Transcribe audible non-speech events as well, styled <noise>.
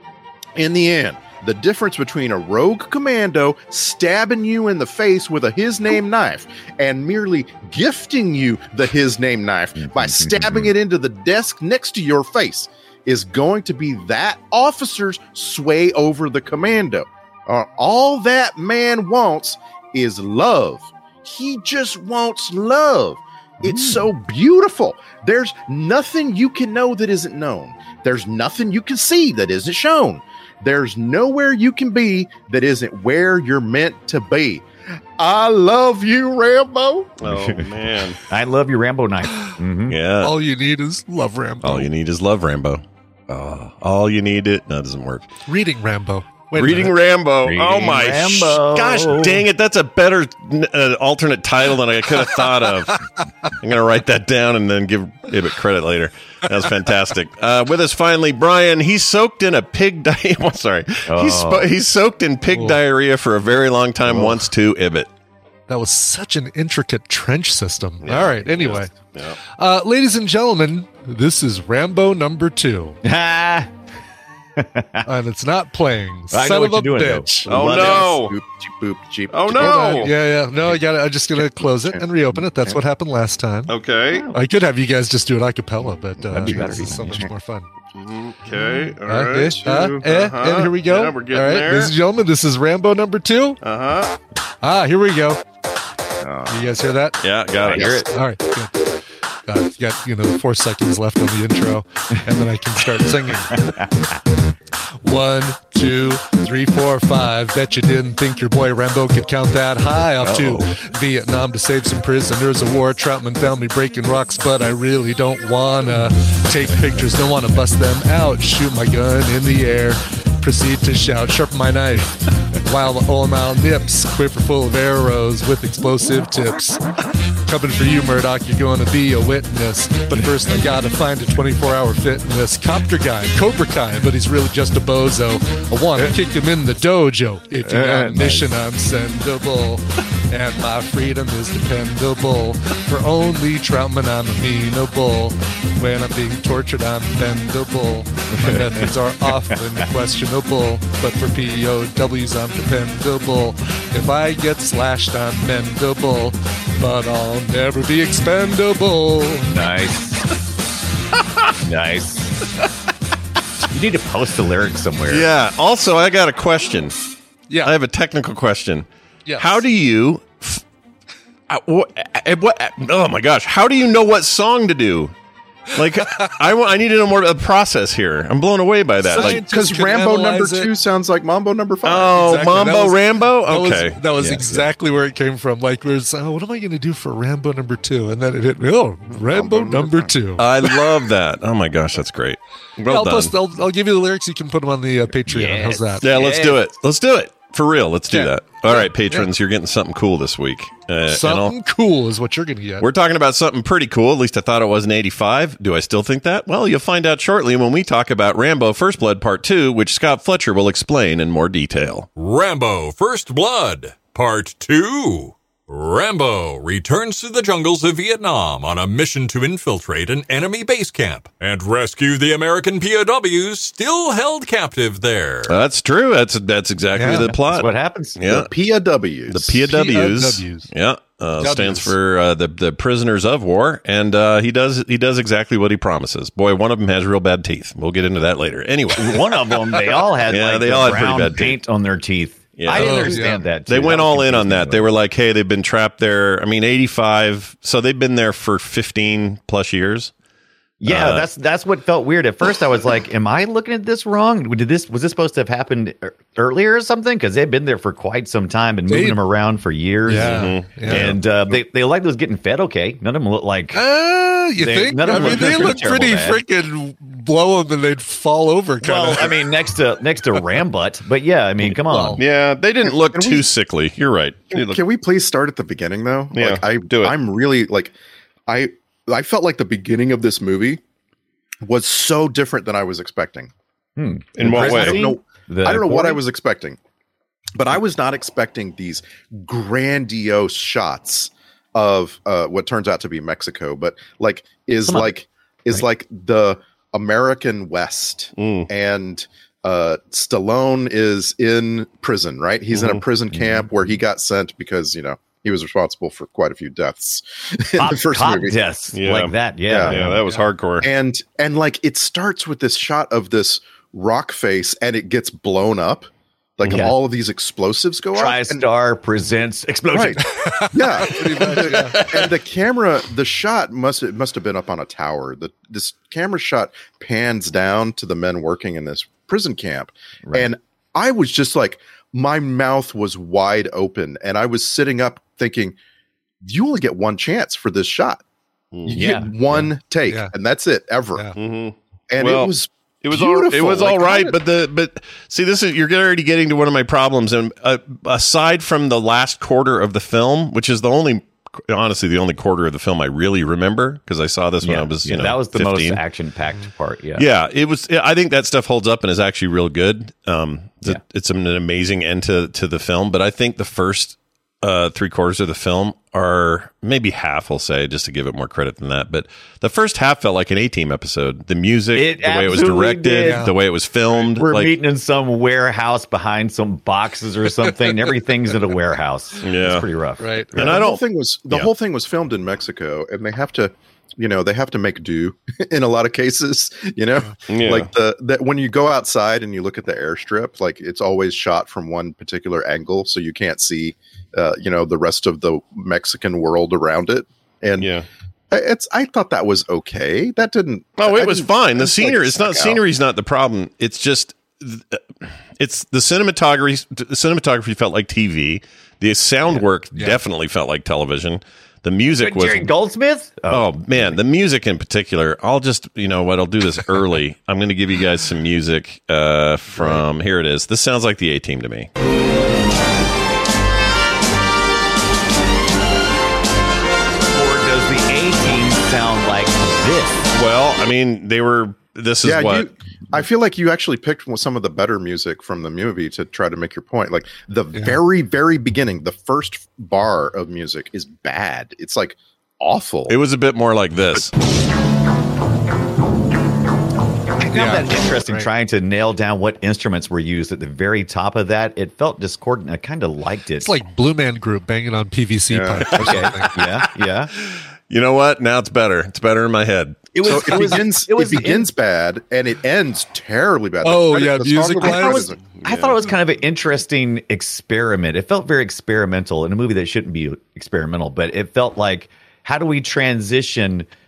In the end, the difference between a rogue commando stabbing you in the face with a his name knife and merely gifting you the his name knife by stabbing it into the desk next to your face is going to be that officer's sway over the commando. Uh, all that man wants is love. He just wants love. It's so beautiful. There's nothing you can know that isn't known. There's nothing you can see that isn't shown. There's nowhere you can be that isn't where you're meant to be. I love you, Rambo. Oh man. I love your Rambo knife. <laughs> Mhm. Yeah. All you need is love Rambo. All you need is love, Rambo. Uh, all you need it. No, that doesn't work. Reading Rambo. Wait a Reading minute. Rambo. Reading oh my sh- Rambo. gosh, dang it! That's a better uh, alternate title than I could have thought <laughs> of. I'm gonna write that down and then give Ibbot credit later. That was fantastic. Uh, with us finally, Brian. He's soaked in a pig. Di- <laughs> I'm sorry. He's spo- he's soaked in pig diarrhea for a very long time. Once too, Ibbot. That was such an intricate trench system. All right. Anyway, Yeah. uh, ladies and gentlemen, this is Rambo number two, <laughs> Ah, and it's not playing. I know Son what of you're a doing, though. bitch. Oh no! Boop, cheep, boop, cheep, Oh Hold cheep. no! on. Yeah, yeah. No, I got it. I'm just gonna close it and reopen it. That's what happened last time. Okay. I could have you guys just do it a cappella, but uh, Oh. That'd be better. this is so much more fun. Okay. All Okay, right. uh, eh, Uh-huh. and here we go. Yeah, we're getting All right, there. ladies and gentlemen, this is Rambo number two. Uh huh. Ah, here we go. Uh, you guys hear that? Yeah, got it. hear it. All right, good. Got it. You got you know four seconds left on the intro, and then I can start singing. <laughs> One, two, three, four, five. Bet you didn't think your boy Rambo could count that high. Off to Vietnam to save some prisoners of war. Troutman found me breaking rocks, but I really don't wanna take pictures. Don't wanna bust them out. Shoot my gun in the air. Proceed to shout, sharpen my knife. <laughs> While the old mile nips, quiver full of arrows with explosive tips. Coming for you, Murdoch, you're going to be a witness. But first, I gotta find a 24 hour fitness. Copter guy, Cobra Kai, but he's really just a bozo. I wanna kick him in the dojo. If you got a mission, I'm sendable. And my freedom is dependable. For only Troutman, I'm amenable. When I'm being tortured, I'm bendable. My <laughs> methods are often questionable, but for POWs, I'm dependable. If I get slashed, I'm mendable, but I'll never be expendable. <laughs> nice. nice. You need to post the lyrics somewhere. Yeah. Also, I got a question. Yeah. I have a technical question. Yes. How do you? f- uh, wha- uh, what, uh, oh my gosh! How do you know what song to do? Like, <laughs> I want. I need to know more of the process here. I'm blown away by that. Like, Scientists Because can Rambo number analyze it. two sounds like Mambo number Uh, five. oh, Exactly. That Mambo was- Rambo. That Okay, was, that was Yeah. exactly where it came from. Like, there's, oh, what am I going to do for Rambo number two? And then it hit me, oh, Rambo number two. I love that. Oh my gosh, that's great. Uh, Well I'll, done. post, I'll, I'll give you the lyrics. You can put them on the uh, Patreon. Yes. How's that? Yeah, let's do it. Let's do it for real. Let's do Yeah. that. All right, patrons, you're getting something cool this week. Uh, and I'll- Something cool is what you're going to get. We're talking about something pretty cool. At least I thought it was in 85. Do I still think that? Well, you'll find out shortly when we talk about Rambo First Blood Part 2, which Scott Fletcher will explain in more detail. Rambo First Blood, Part 2. Rambo returns to the jungles of Vietnam on a mission to infiltrate an enemy base camp and rescue the American POWs still held captive there. That's true. That's that's exactly Yeah, the plot. That's what happens. yeah, POWs. the POWs. POWs. Yeah, uh, stands Ws. for uh, the the prisoners of war, and uh, he does he does exactly what he promises. Boy, one of them has real bad teeth. We'll get into that later. <laughs> Anyway, One of them, they all had Yeah, like they the all had pretty brown bad teeth. paint on their teeth. Yeah. I didn't Oh, understand yeah. that. too. they went That was all in on confusing that. to They me. were like, "Hey, they've been trapped there. I mean, eighty-five. So they've been there for fifteen plus years." Yeah, Uh, that's that's what felt weird. At first, I was like, "Am I looking at this wrong? Did this was this supposed to have happened ear- earlier or something?" Because they've been there for quite some time and moving They- them around for years. Yeah, Mhm. yeah. and uh, they they like those getting fed okay. None of them look like Uh, you They- think? none of I them mean, look they terrible look pretty bad. freaking blow them and they'd fall over kind well, of. I mean, next to next to Rambutt, but yeah, I mean, come on. Yeah, they didn't look Can too we- sickly. You're right. They Can, look- can we please start at the beginning though? Yeah, like, I do it. I'm really like, I I felt like the beginning of this movie was so different than I was expecting. Hmm. In what Prison way? I don't scene? know. The I don't know what I quarry? was expecting, but I was not expecting these grandiose shots of uh, what turns out to be Mexico, but like is Come on. like is like the American West, Mm. and uh, Stallone is in prison. Right, he's Mm-hmm. in a prison camp where he got sent because you know he was responsible for quite a few deaths <laughs> in Pop- the first pop movie. deaths Yeah. like that. Yeah, yeah, that was hardcore. And and like it starts with this shot of this rock face and it gets blown up. Like Yeah. all of these explosives go off. and- TriStar presents explosion. Right. <laughs> yeah. and the camera, the shot must it must have been up on a tower. The this camera shot pans down to the men working in this prison camp. Right. And I was just like, my mouth was wide open and I was sitting up thinking, you only get one chance for this shot. You Yeah. get one take, Yeah. and that's it ever. Yeah. Mhm. And Well, it was It was all, it Beautiful. was Like, all how right, did- but the but see this is you're already getting to one of my problems, and uh, aside from the last quarter of the film, which is the only honestly the only quarter of the film I really remember because I saw this when I was you know that was the 15. most action-packed part. Yeah, yeah it was I think that stuff holds up and is actually real good. Um, th- Yeah. it's an amazing end to to the film, but I think the first uh three quarters of the film are maybe half I'll say just to give it more credit than that, but the first half felt like an A Team episode. The music, It the way it was absolutely directed, did. the way it was filmed, We're like- meeting in some warehouse behind some boxes <laughs> or something. Everything's in a warehouse. Yeah. it's pretty rough. right. And the I whole don't thing was the yeah. whole thing was filmed in Mexico, and they have to, you know, they have to make do <laughs> in a lot of cases. <laughs> You know, Yeah. like the that when you go outside and you look at the airstrip, like it's always shot from one particular angle, so you can't see, uh, you know, the rest of the Mexican world around it. And yeah. I- it's I thought that was okay. That didn't. Oh, I it was didn't- fine. The it's like scenery, it's not stuck out. scenery's not the problem. It's just th- it's the cinematography the cinematography felt like TV. The sound work definitely felt like television. The music But was Jerry Goldsmith. Oh man, the music in particular. I'll just, you know what, I'll do this early. <laughs> I'm going to give you guys some music uh from here it is. This sounds like the A team to me. Or does the A team sound like this? Well, I mean, they were this is yeah, what You, I feel like you actually picked one- some of the better music from the movie to try to make your point. Like the very, very beginning, the first bar of music is bad. It's like awful. it was a bit more like this. Now Yeah. that's interesting. Right. Trying to nail down what instruments were used at the very top of that. It felt discordant. I kind of liked it. It's like Blue Man Group banging on PVC <laughs> pipe or <laughs> something. yeah, yeah. You know what? Now it's better. It's better in my head. It was. so it, it was. begins. it was it begins bad and it ends terribly bad. The Oh, credit- yeah, the song music of the wise? I, credit was, is- I thought it was kind of an interesting experiment. It felt very experimental in a movie that shouldn't be experimental, but it felt like how do we transition